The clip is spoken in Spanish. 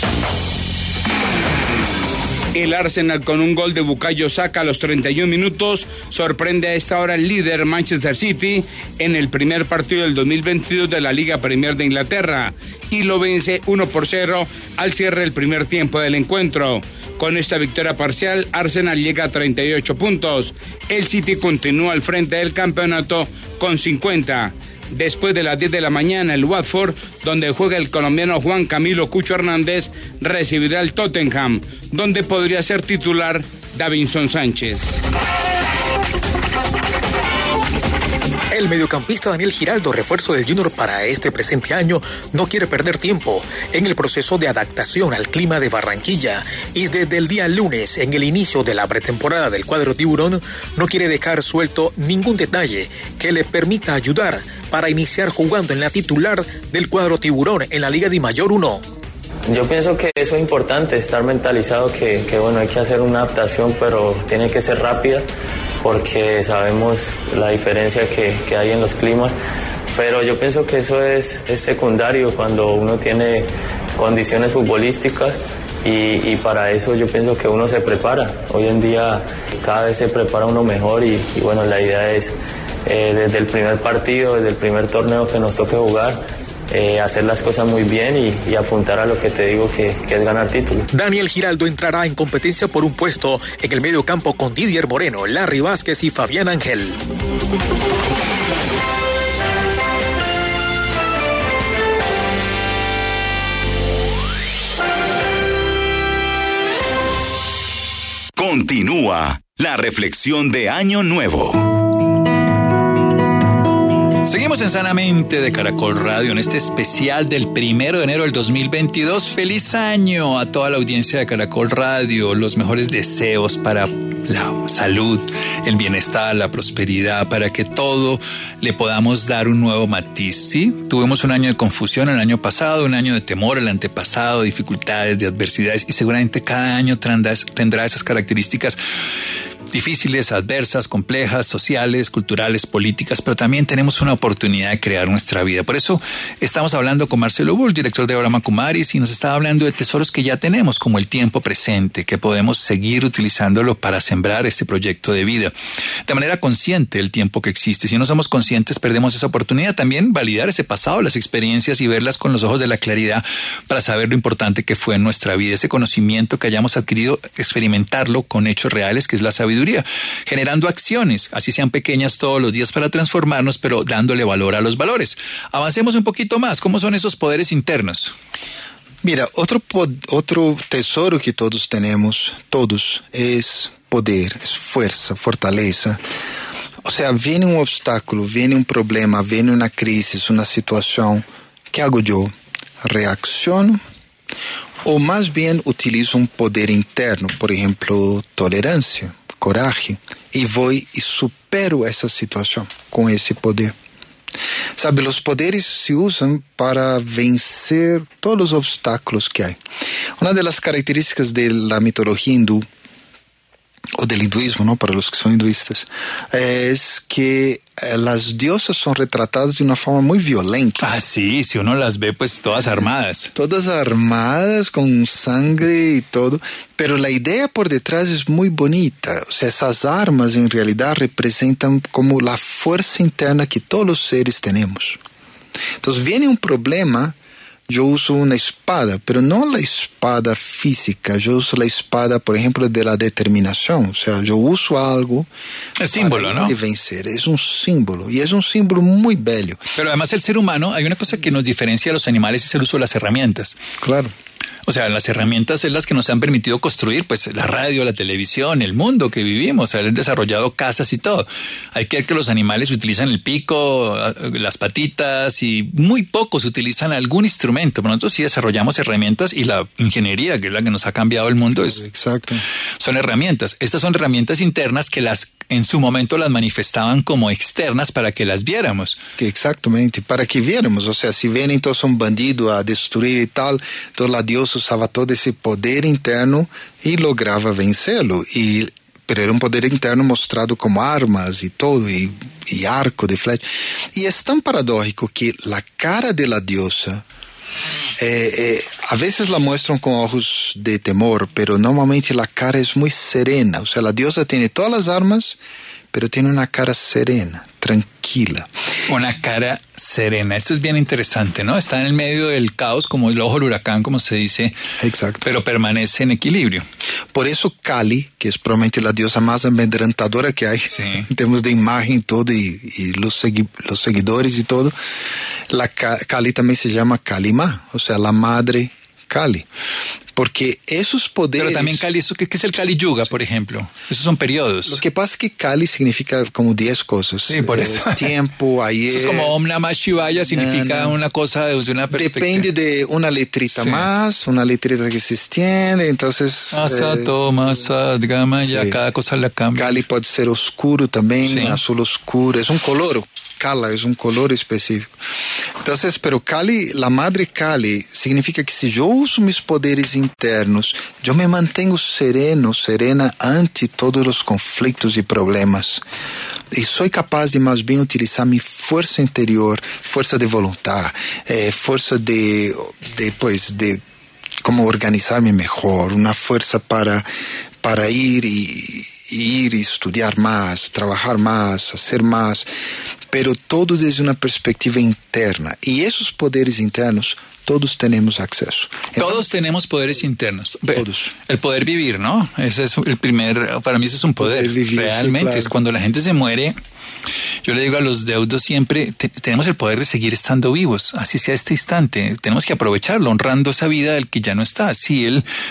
El Arsenal con un gol de Bukayo Saka a los 31 minutos sorprende a esta hora el líder Manchester City en el primer partido del 2022 de la Liga Premier de Inglaterra y lo vence 1 por 0 al cierre del primer tiempo del encuentro. Con esta victoria parcial, Arsenal llega a 38 puntos. El City continúa al frente del campeonato con 50. Después de las 10 de la mañana, el Watford, donde juega el colombiano Juan Camilo Cucho Hernández, recibirá el Tottenham, donde podría ser titular Davinson Sánchez. El mediocampista Daniel Giraldo, refuerzo del Junior para este presente año, no quiere perder tiempo en el proceso de adaptación al clima de Barranquilla y desde el día lunes, en el inicio de la pretemporada del cuadro tiburón, no quiere dejar suelto ningún detalle que le permita ayudar para iniciar jugando en la titular del cuadro tiburón en la Liga de Mayor 1. Yo pienso que eso es importante, estar mentalizado que, que bueno, hay que hacer una adaptación, pero tiene que ser rápida porque sabemos la diferencia que, que hay en los climas. Pero yo pienso que eso es, es secundario cuando uno tiene condiciones futbolísticas y, y, para eso yo pienso que uno se prepara. Hoy en día cada vez se prepara uno mejor y, y bueno, la idea es eh, desde el primer partido, desde el primer torneo que nos toque jugar, eh, hacer las cosas muy bien y, y, apuntar a lo que te digo que, que, es ganar título. Daniel Giraldo entrará en competencia por un puesto en el medio campo con Didier Moreno, Larry Vázquez y Fabián Ángel. Continúa la reflexión de Año Nuevo. Seguimos en Sanamente de Caracol Radio en este especial del primero de enero del 2022. Feliz año a toda la audiencia de Caracol Radio. Los mejores deseos para la salud, el bienestar, la prosperidad, para que todo le podamos dar un nuevo matiz. ¿sí? Tuvimos un año de confusión el año pasado, un año de temor el antepasado, dificultades, de adversidades y seguramente cada año tendrá esas características difíciles, adversas, complejas, sociales, culturales, políticas, pero también tenemos una oportunidad de crear nuestra vida. Por eso estamos hablando con Marcelo Bull, director de Abraham Kumaris, y nos está hablando de tesoros que ya tenemos, como el tiempo presente, que podemos seguir utilizándolo para sembrar este proyecto de vida. De manera consciente el tiempo que existe. Si no somos conscientes, perdemos esa oportunidad. También validar ese pasado, las experiencias y verlas con los ojos de la claridad para saber lo importante que fue en nuestra vida. Ese conocimiento que hayamos adquirido, experimentarlo con hechos reales, que es la sabiduría generando acciones, así sean pequeñas todos los días para transformarnos, pero dándole valor a los valores. Avancemos un poquito más. ¿Cómo son esos poderes internos? Mira, otro, otro tesoro que todos tenemos, todos, es poder, es fuerza, fortaleza. O sea, viene un obstáculo, viene un problema, viene una crisis, una situación. ¿Qué hago yo? Reacciono o más bien utilizo un poder interno, por ejemplo, tolerancia coragem e vou e supero essa situação com esse poder. Sabe, os poderes se usam para vencer todos os obstáculos que há. Uma das características da mitologia hindu o del hinduismo, ¿no? Para los que son hinduistas, es que eh, las diosas son retratadas de una forma muy violenta. Ah, sí, si uno las ve pues todas armadas. Todas armadas, con sangre y todo, pero la idea por detrás es muy bonita. O sea, esas armas en realidad representan como la fuerza interna que todos los seres tenemos. Entonces viene un problema yo uso una espada, pero no la espada física, yo uso la espada, por ejemplo, de la determinación. O sea, yo uso algo. El símbolo, ¿no? De vencer. Es un símbolo. Y es un símbolo muy bello. Pero además, el ser humano, hay una cosa que nos diferencia a los animales: es el uso de las herramientas. Claro. O sea, las herramientas es las que nos han permitido construir, pues, la radio, la televisión, el mundo que vivimos, haber desarrollado casas y todo. Hay que ver que los animales utilizan el pico, las patitas y muy pocos utilizan algún instrumento. Pero nosotros sí desarrollamos herramientas y la ingeniería, que es la que nos ha cambiado el mundo, es. Exacto. Son herramientas. Estas son herramientas internas que las en su momento las manifestaban como externas para que las viéramos. Exactamente, para que viéramos. O sea, si vienen entonces un bandido a destruir y tal, entonces la diosa usava todo esse poder interno e lograva vencê-lo. E pero era um poder interno mostrado como armas e todo, e, e arco de flecha. E é tão paradójico que a cara de la diosa eh, eh, a veces la muestran con ojos de temor, pero normalmente la cara es muy serena. O sea, la diosa tiene todas las armas, pero tiene una cara serena, tranquila. Una cara serena. Esto es bien interesante, ¿no? Está en el medio del caos, como el ojo del huracán, como se dice. Exacto. Pero permanece en equilibrio. Por eso Kali, que es probablemente la diosa más amedrentadora que hay, sí. en términos de imagen y todo, y, y los, segui los, seguidores y todo, la Kali también se llama Kalima, o sea, la madre Kali. Porque esos poderes... Pero también Kali, ¿eso qué, es el Kali Yuga, por ejemplo? Esos son periodos. Lo que pasa es que Kali significa como 10 cosas. Sí, por Eh, eso. tiempo, ayer... Eso es como Om Namah Shivaya, significa una cosa desde una perspectiva. Depende de una letrita Sí. más, una letrita que se extiende, entonces... Masa, eh, toma, gama, ya sí. cada cosa la cambia. Kali pode ser oscuro também, Sim. azul oscuro, é um color. Kala é um color específico. Então, pero Kali, la madre Kali, significa que se eu uso meus poderes internos, eu me mantenho sereno, serena ante todos os conflitos e problemas. E sou capaz de mais bem utilizar minha força interior, força de vontade, eh, força de, de, pues, de como organizarme mejor, una fuerza para, para ir y, y ir y estudiar más, trabajar más, hacer más, pero todo desde una perspectiva interna. Y esos poderes internos todos tenemos acceso. Todos tenemos poderes internos. Todos. El poder vivir, ¿no? Ese es el primer, para mí ese es un poder. Poder vivir, sí, Realmente, claro. es cuando la gente se muere. Yo le digo a los deudos siempre, te- tenemos el poder de seguir estando vivos, así sea este instante. Tenemos que aprovecharlo, honrando esa vida del que ya no está. Si él